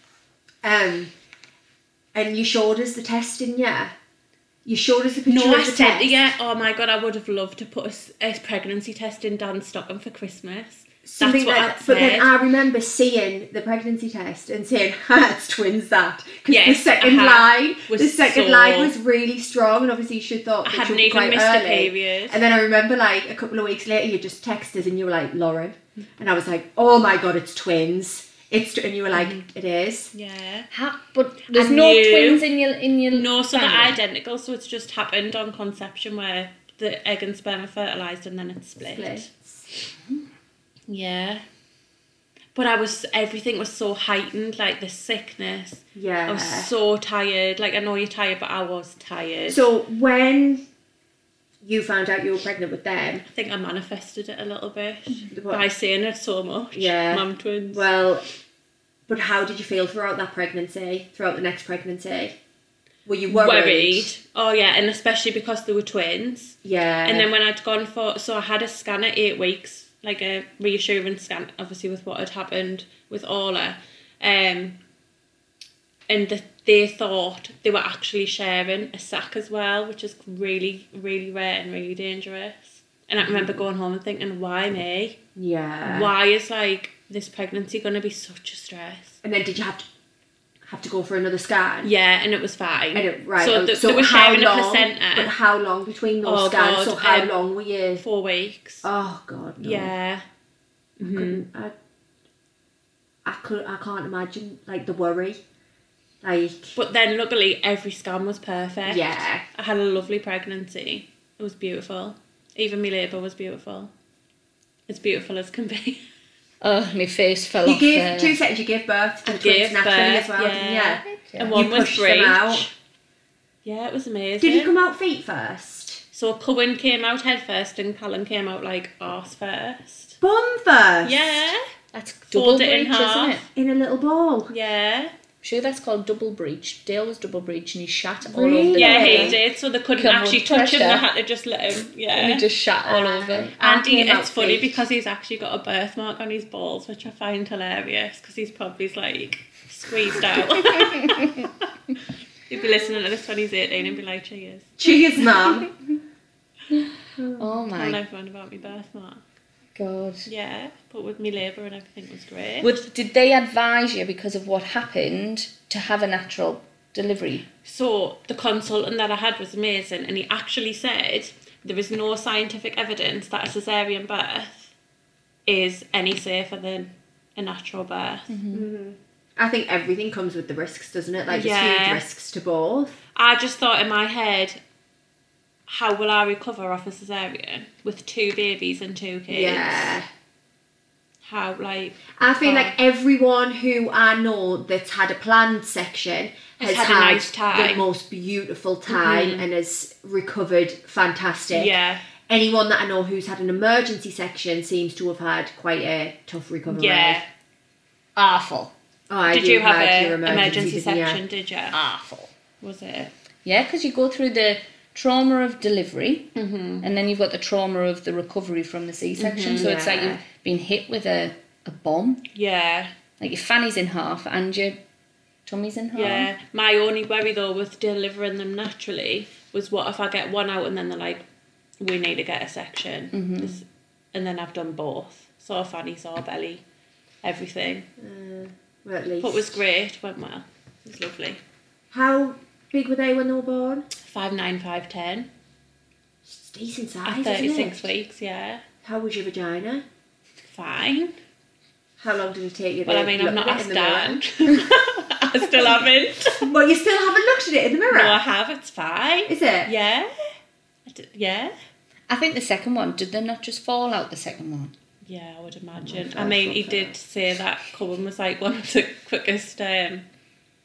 um, and you showed us the test, didn't you? You showed us the picture No, of I the said, test. yeah, oh my god, I would have loved to put a s- a, pregnancy test in Dan's stocking for Christmas. Something That's what like I'd said. that. But then I remember seeing the pregnancy test and saying, ha, it's twins that. Because the Yes, second uh-huh. line, Was the second so- line was really strong, and obviously you should thought I that hadn't you were even quite missed early. a period. And then I remember like a couple of weeks later, you just texted us and you were like, Lauren. And I was like, oh my God, it's twins. It's tw-. And you were like, Mm-hmm. "It is. Yeah. Ha- but there's And no you- twins in your in your No, so they're family. identical, so it's just happened on conception where the egg and sperm are fertilised and then it's split. Split. Yeah. But I was, everything was so heightened, like the sickness. I Yeah. was so tired. Like, I know you're tired, but I was tired. So when you found out you were pregnant with them, I think I manifested it a little bit What? by saying it so much. Yeah. Mum twins. well, but how did you feel throughout that pregnancy, throughout the next pregnancy? Were you worried? Oh yeah, and especially because they were twins. Yeah. And then when I'd gone for, so I had a scan at eight weeks, like a reassurance scan, obviously with what had happened with Orla, um, and that they thought they were actually sharing a sack as well, which is really, really rare and really dangerous. And I remember going home and thinking, why me? Mm. yeah. Why is like this pregnancy going to be such a stress? And then did you have to have to go for another scan? Yeah, and it was fine. I don't- right. So, oh, th- they were how sharing long, a placenta. But how long between those Oh, scans? God, so how um, long were you? four weeks. Oh God. No. Mm-hmm. Yeah. Couldn't- I, I could. I can't imagine like the worry. Like But then luckily every scan was perfect. yeah. I had a lovely pregnancy. It was beautiful. Even my labour was beautiful. As beautiful as can be. Oh, my face fell You off. gave there. two seconds. You gave birth to the twins gave naturally birth, as well, didn't yeah. you? And Yeah. one You was pushed them free. out. Yeah, it was amazing. Did you come out feet first? so Cohen came out head first and Callum came out like arse first. Bum first. Yeah. That's double Fold breach, it in isn't half. it? I'm In a little ball. Yeah. sure that's called double breach. Dale was double breach and he shat all over Really? the Yeah, bed. he did. So they couldn't Come on, actually touch him. They pressure. had to just let him. And he Yeah. just shat all over. I Andy, came out it's funny feet. because he's actually got a birthmark on his balls, which I find hilarious because he's probably like squeezed out. He'll be listening to this when he's 18 and be like, cheers. Cheers, mum. Oh Tell my everyone about my birthmark. god. Yeah, but with me labour and everything it was great. Would, did they advise you because of what happened to have a natural delivery? So the consultant that I had was amazing, and he actually said there is no scientific evidence that a cesarean birth is any safer than a natural birth. I think everything comes with the risks, doesn't it? Like there's Yeah. huge risks to both. I just thought in my head, how will I recover off a cesarean with two babies and two kids? Yeah. How like I feel Oh. like everyone who I know that's had a planned section has, Has had a nice time. Mm-hmm. the most beautiful time and has recovered fantastic. yeah Anyone that I know who's had an emergency section seems to have had quite a tough recovery. yeah. Awful. Oh, I Did you have heard an your emergency, Uh-huh. didn't you? section? Did you? Awful. Was it? Yeah, because you go through the trauma of delivery, Mm-hmm. and then you've got the trauma of the recovery from the C section. so it's like Mm-hmm. yeah. you've been hit with a, a bomb. Yeah. Like your fanny's in half and your tummy's in half. Yeah. My only worry though with delivering them naturally was what if I get one out and then they're like, we need to get a section. This- and then I've done both. Saw Fanny, saw Belly, everything. Uh, well, at least. But it was great, went well. It was lovely. How big were they when they were born? Five nine five ten. It's decent At size, thirty isn't six it? weeks, yeah. How was your vagina? Fine. How long did it take you? Well to I mean look I'm not at it asked in the mirror? down. I still haven't. Well, you still haven't looked at it in the mirror, No, I have, it's fine. is it? Yeah. I did- Yeah. I think the second one, did they not just fall out the second one? Yeah, I would imagine. Oh, I mean, he fuck did say that Cullen was like one of the quickest um,